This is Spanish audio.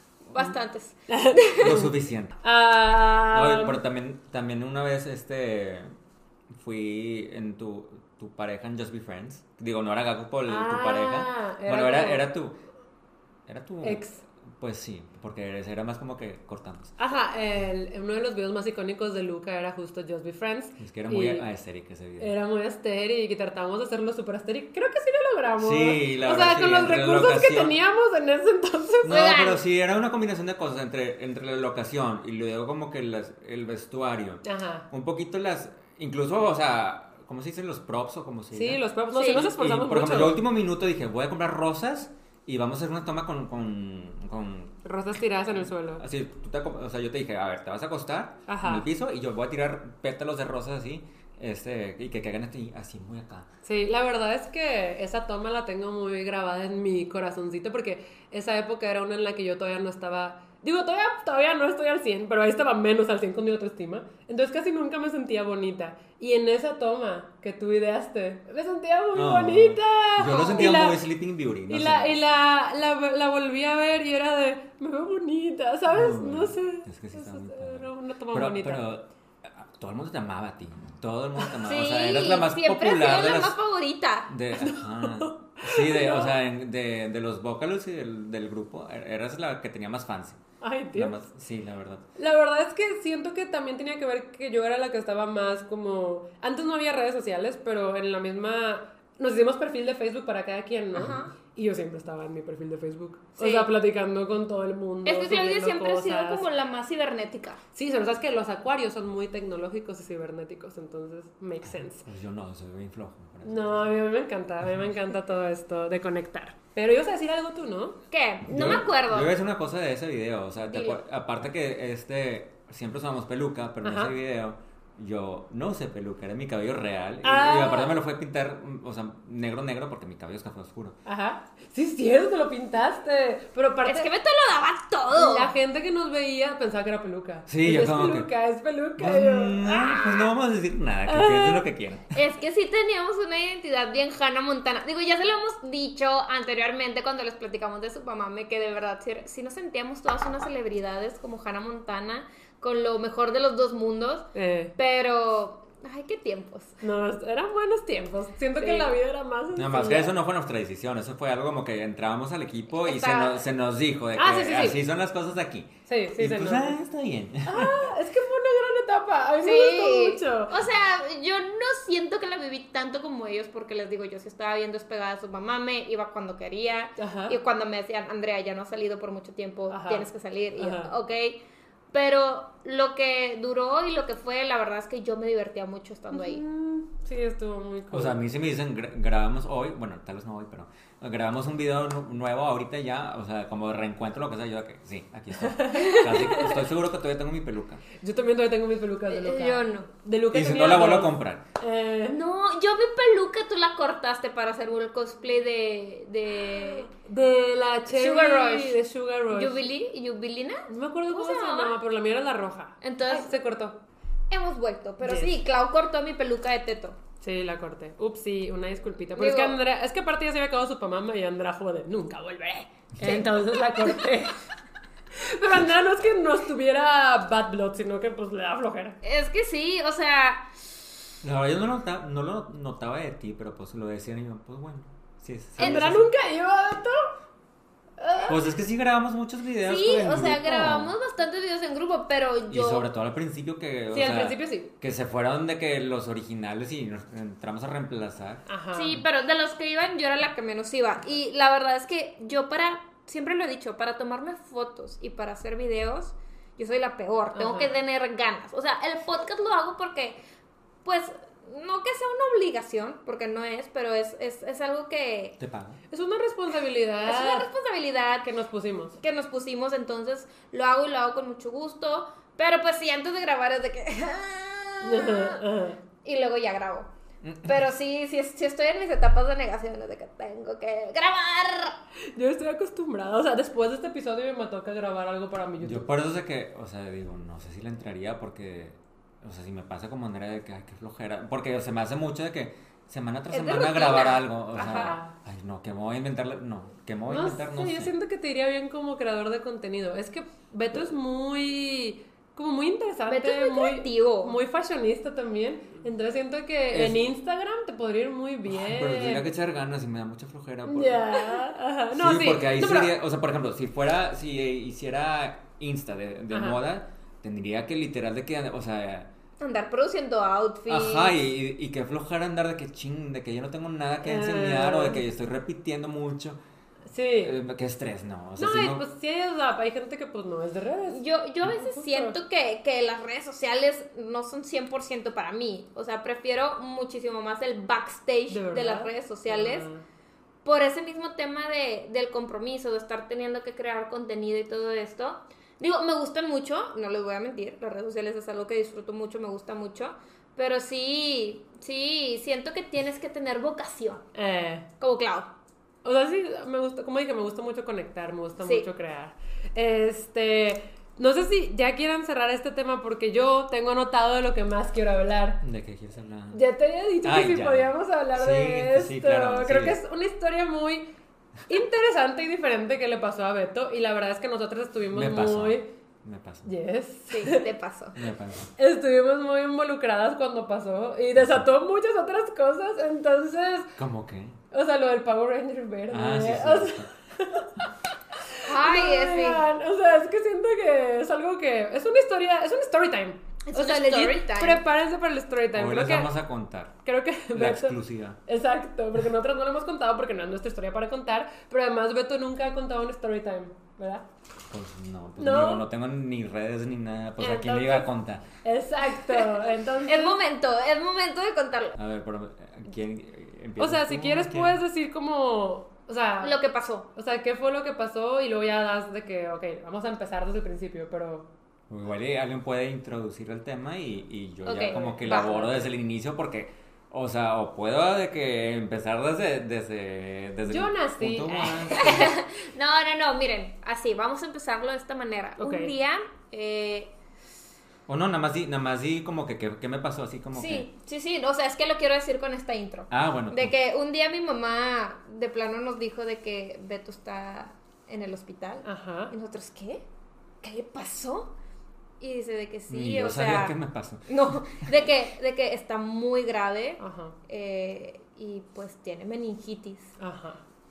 Bastantes. Lo suficiente. Ah, No, pero también, también una vez este fui en tu, tu pareja en Just Be Friends. Digo, no era Gaku por tu Ah, pareja. era bueno, era, era tu. Era tu. Ex. Pues sí, porque era más como que cortamos. Ajá, el- uno de los videos más icónicos de Luca era justo Just Be Friends. Es que era muy Y aesthetic ese video. Era muy estéril y tratábamos de hacerlo súper estéril. Creo que sí lo logramos. Sí, la O sea, sí, con los recursos que locación. teníamos en ese entonces. No, pero sí, era una combinación de cosas entre, entre la locación y luego como que las- el vestuario. Ajá. Un poquito las. Incluso, o sea, ¿cómo se dicen los props o cómo se Sí, los props. No, Sí. sí nos Y, esforzamos por ejemplo, mucho. yo al último minuto dije, voy a comprar rosas y vamos a hacer una toma con. con, con Rosas tiradas en el suelo. así, tú te o sea, yo te dije, a ver, te vas a acostar Ajá. en el piso y yo voy a tirar pétalos de rosas así, este, y que caigan así, así muy acá. Sí, la verdad es que esa toma la tengo muy grabada en mi corazoncito porque esa época era una en la que yo todavía no estaba Digo, todavía, todavía no estoy al 100, pero ahí estaba menos al 100 con mi autoestima. Entonces casi nunca me sentía bonita. Y en esa toma que tú ideaste, me sentía muy No, bonita. Yo lo Y sentía la- muy Sleeping Beauty. No y la, y la, la, la volví a ver y era de, me veo bonita, ¿sabes? No, No sé. es que sí está Era una toma pero, bonita. pero ah, todo el mundo te amaba a ti. Todo el mundo te amaba. Sí, o sea, eras la más siempre popular de la las. más favorita. De, ajá. Sí, de, o sea, de, de los vocals y del, del grupo, er- eras la que tenía más fans. Ay, La tío. más- sí, la verdad. La verdad es que siento que también tenía que ver que yo era la que estaba más como... Antes no había redes sociales, pero en la misma... Nos hicimos perfil de Facebook para cada quien, ¿no? Ajá. Y yo siempre estaba en mi perfil de Facebook. O Sí. sea, platicando con todo el mundo. Es que Claudia siempre ha sido cosas. como la más cibernética. Sí, pero sabes que los acuarios son muy tecnológicos y cibernéticos, entonces makes sense. Pues yo no, soy bien flojo. No, a mí me encanta, a mí me encanta todo esto de conectar. Pero ibas a decir algo tú, ¿no? ¿Qué? No Yo- me acuerdo. Yo voy a decir una cosa de ese video. O sea, te aparte que este. Siempre usamos peluca, pero en Ajá. ese video yo no usé peluca, era mi cabello real. Y, Ah. y aparte me lo fue a pintar, mm, o sea, negro, negro, porque mi cabello es café oscuro. Ajá. Sí, es cierto, lo pintaste. Pero aparte... Es que Beto lo daba todo. La gente que nos veía pensaba que era peluca. Sí, Y yo es como que- peluca, es peluca. Pues, yo, no, pues no vamos a decir nada, que piensen lo que quieran. Es que sí teníamos una identidad bien Hannah Montana. Digo, ya se lo hemos dicho anteriormente cuando les platicamos de su mamame, que de verdad sí, sí nos sentíamos todas unas celebridades como Hannah Montana, con lo mejor de los dos mundos. Eh, Pero, ay, qué tiempos. no, eran buenos tiempos. Siento Sí. que la vida era más Nada más que eso no fue nuestra decisión, eso fue algo como que entrábamos al equipo y se nos, se nos dijo de que Ah, sí, sí. así son las cosas aquí. Sí, sí, y se pues, ah, está bien. Ah, es que fue una gran etapa. A mí Sí. me gustó mucho. O sea, yo no siento que la viví tanto como ellos, porque les digo, yo sí estaba bien despegada de su mamá, me iba cuando quería. Ajá. Y cuando me decían, Andrea, ya no has salido por mucho tiempo, Ajá. tienes que salir. Y yo, ok. Pero lo que duró y lo que fue, la verdad es que yo me divertía mucho estando ahí. Sí, estuvo muy cool. O sea, a mí sí me dicen, gra- grabamos hoy, bueno, tal vez no hoy, pero grabamos un video nu- nuevo ahorita ya, o sea, como reencuentro, lo que sea, yo que sí, aquí estoy. Casi- estoy seguro que todavía tengo mi peluca. Yo también todavía tengo mis pelucas de Eh, Luca. yo no. De Luca Y si no la vuelvo a comprar. Eh, No, yo vi peluca, tú la cortaste para hacer un cosplay de. de. de la Cherry. Sugar Rush. De Sugar Rush. Jubilee, Jubilina. No me acuerdo cómo, ¿Cómo se llamaba, llamaba? pero la mía era la roja. Entonces- Ay, se cortó. Hemos vuelto, pero Yes. sí, Clau cortó mi peluca de teto. Sí, la corté. Ups, sí, una disculpita. Pero Digo- es que Andrea, es que aparte ya se había acabado su mamá y Andrea fue de nunca volveré. Entonces la corté. Pero Andrea no es que no estuviera bad blood, sino que pues le da flojera. Es que sí, o sea. La verdad, yo no lo, notaba, no lo notaba de ti, pero pues lo decían y yo, pues bueno. Sí, sí, Andrea nunca iba a todo. Pues es que sí grabamos muchos videos. Sí, en o sea, grupo. grabamos bastantes videos en grupo, pero Y yo. sobre todo al principio que. o Sí, al sea, principio sí. Que se fueron de que los originales y nos entramos a reemplazar. Ajá. Sí, pero de los que iban, yo era la que menos iba. Y la verdad es que yo para. Siempre lo he dicho, para tomarme fotos y para hacer videos, yo soy la peor. Tengo Ajá. que tener ganas. O sea, el podcast lo hago porque, pues, no que sea una obligación, porque no es, pero es, es, es algo que. Te pago. Es una responsabilidad Es una responsabilidad que nos pusimos. que nos pusimos, entonces lo hago y lo hago con mucho gusto. Pero pues sí, antes de grabar es de que... Ajá. y luego ya grabo. Pero sí, sí, sí estoy en mis etapas de negación, de que tengo que grabar. Yo estoy acostumbrada. O sea, después de este episodio me toca grabar algo para mi YouTube. Yo por eso sé que, o sea, digo, no sé si le entraría porque, o sea, si me pasa como Andrea de que, ay, qué flojera, porque se me hace mucho de que semana tras Es semana grabar algo, o sea, ay, no, que me voy a inventar, no, que me voy a No inventar, no sé. yo siento que te iría bien como creador de contenido. Es que Beto es muy, como muy interesante, Beto es muy creativo. muy fashionista también. Entonces siento que Es- en Instagram te podría ir muy bien. Ay, pero tendría que echar ganas y me da mucha flojera. porque- Ya, ajá. No, sí, sí, porque ahí No, pero- sería, o sea, por ejemplo, si fuera, si hiciera Insta de, moda, tendría que literal de que, o sea, Andar produciendo outfits. Ajá, y, y que flojera andar de que ching, de que yo no tengo nada que enseñar o de que estoy repitiendo mucho. Sí. Eh, qué estrés, no. O sea, no, pues sí, o sea, hay gente que pues no es de redes. Yo, yo a veces siento que, que las redes sociales no son 100% para mí. O sea, prefiero muchísimo más el backstage ¿De las redes sociales. Ah. por ese mismo tema de, del compromiso, de estar teniendo que crear contenido y todo esto. Digo, me gustan mucho, no les voy a mentir, las redes sociales es algo que disfruto mucho, me gusta mucho, pero sí, sí, siento que tienes que tener vocación, Eh, como Clau. O sea, sí, me gusta, como dije, me gusta mucho conectar, me gusta Sí. mucho crear. Este, no sé si ya quieran cerrar este tema porque yo tengo anotado de lo que más quiero hablar. ¿De qué quieres hablar? Ya te había dicho Ay, que si ya. podíamos hablar Sí, de esto. sí, claro, Creo sí. que es una historia muy interesante y diferente que le pasó a Beto y la verdad es que nosotros estuvimos Me pasó. muy... Me pasó. Yes. Sí, te pasó. Me pasó. Estuvimos muy involucradas cuando pasó y desató muchas otras cosas, entonces, ¿Cómo que? o sea, lo del Power Ranger verde. Ah, sí, o sí. sea, Ay, no, es O sea, es que siento que es algo que es una historia, es un story time. Es o sea, story legit, time. prepárense para el story time. Hoy Creo les que, vamos a contar creo que la Beto- exclusiva. Exacto, porque nosotros no lo hemos contado porque no es nuestra historia para contar, pero además Beto nunca ha contado un story time, ¿verdad? Pues no, pues No. digo, no tengo ni redes ni nada. Pues a quién le Entonces- iba a contar. Exacto, entonces... Es momento, es momento de contarlo. A ver, pero ¿a ¿quién O empiezas sea, si quieres ¿Quién? puedes decir como, o sea, Lo que pasó. o sea, qué fue lo que pasó y luego ya das de que, ok, vamos a empezar desde el principio, pero... Igual y alguien puede introducir el tema y, y yo ya como que va. elaboro desde el inicio porque, o sea, o puedo de que empezar desde, desde, desde Yo nací. punto más- No, no, no, miren, así, vamos a empezarlo de esta manera. Un día, eh, O no, nada más di, nada más di como que, que- ¿qué me pasó? Así como sí, sí, sí, o sea, es que lo quiero decir con esta intro. Ah, bueno. De tú. que un día mi mamá de plano nos dijo de que Beto está en el hospital. Ajá. Y nosotros, ¿qué? ¿Qué le pasó? Y dice de que sí, Ni yo o sabía sea... qué me pasó. No, de que, de que está muy grave Ajá. eh, y pues tiene meningitis. Ajá.